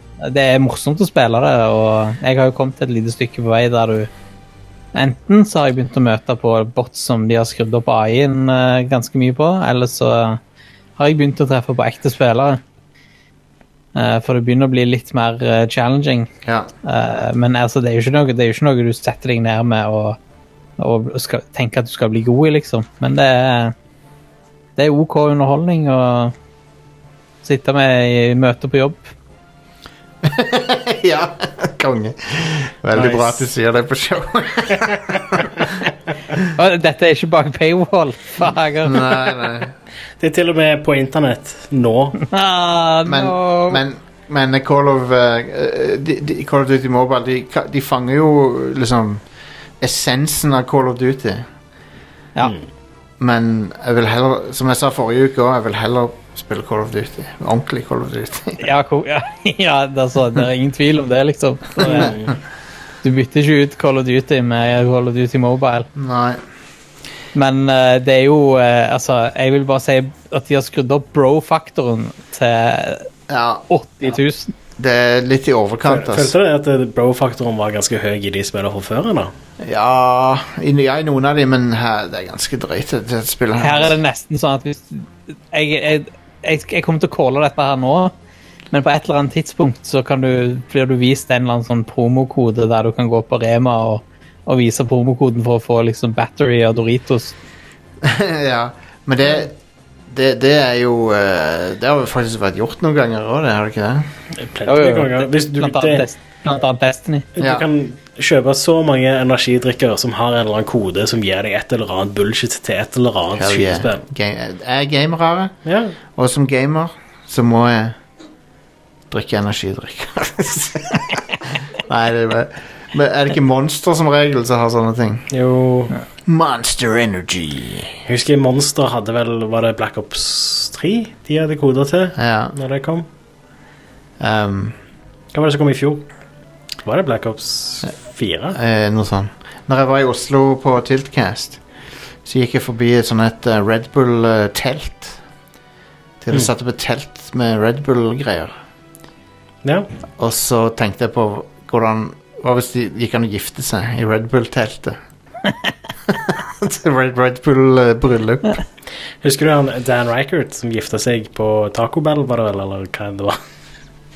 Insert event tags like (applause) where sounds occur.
Det er morsomt å spille det, og jeg har jo kommet et lite stykke på vei der du Enten så har jeg begynt å møte på bots som de har skrudd opp AI-en eh, ganske mye på, eller så har jeg begynt å treffe på ekte spillere. Eh, For det begynner å bli litt mer eh, challenging. ja. Eh, men altså, det er jo ikke noe, det er jo ikke noe du setter deg ned med og, og skal, tenker at du skal bli god i, liksom. Men det er, det er OK underholdning å sitte med i møte på jobb. (laughs) ja. Konge. Veldig Nice. bra at du sier det på (laughs) show. Og dette er ikke bak paywall, fager. nei, nei. Det er til og med på internett (laughs) nå. (laughs) Ah, Men, no. men, men Call of, eh, de, de, Call of Duty Mobile de, ka- de fanger jo liksom essensen av Call of Duty. Ja. Men jeg vil heller, som jeg sa forrige uke også, jeg vil heller spille Call of Duty. Ordentlig Call of Duty. (laughs) Ja, ko- ja, (laughs) ja det, er så- det er ingen tvil om det, liksom. Eh, Du bytter ikke ut Call of Duty med Call of Duty Mobile. Nei. Men eh, det er jo eh, Altså, jeg vil bare si at de har skrudd opp bro-faktoren til Ja, 80 000. det er litt i overkant, altså. ass. Følte du at eh, bro-faktoren var ganske høy i de spillene fra før? eller? Ja, i, ja, i noen av de, men her, det er ganske drøyt, det- det spillet Her er det nesten sånn at hvis Jeg, jeg, jeg, jeg kommer til å calle dette her nå, men på et eller annet tidspunkt så kan du, blir du vist en eller annen sånn promokode der du kan gå på Rema og, og vise promokoden for å få liksom battery og Doritos. (laughs) ja, men det, det, det er jo eh, Det har jo faktisk vært gjort noen ganger òg, det, har det ikke det? Plenty ganger. Hvis du, Blant annet, det, Des- blant annet Destiny. du Ja. kan kjøpe så mange energidrikker som har en eller annen kode som gir deg et eller annet bullshit til et eller annet Hell yeah. skytespill. Ga- Jeg er gamere, Ja. og som gamer så må jeg drikke energidrikk. (laughs) Nei, det er bare Men er det ikke Monster som regel som har sånne ting? Jo Monster Energy. Jeg husker Monster hadde vel Var det Black Ops 3 de hadde koder til Ja. når det kom? ehm, Hva var det som kom i fjor? Var det Black Ops 4? eh, noe sånt. Når jeg var i Oslo på Tiltcast, så gikk jeg forbi et sånt et eh, Red Bull-telt. Mm. Til jeg satte opp et telt med Red Bull-greier. Ja. Og så tenkte jeg på hvordan Hva hvis de gikk an å gifte seg i Red (laughs) Bull-teltet? Til Red, Red Bull-bryllup. Husker du han Dan Reichert som gifta seg på Taco Bell, var det vel, eller hva det var?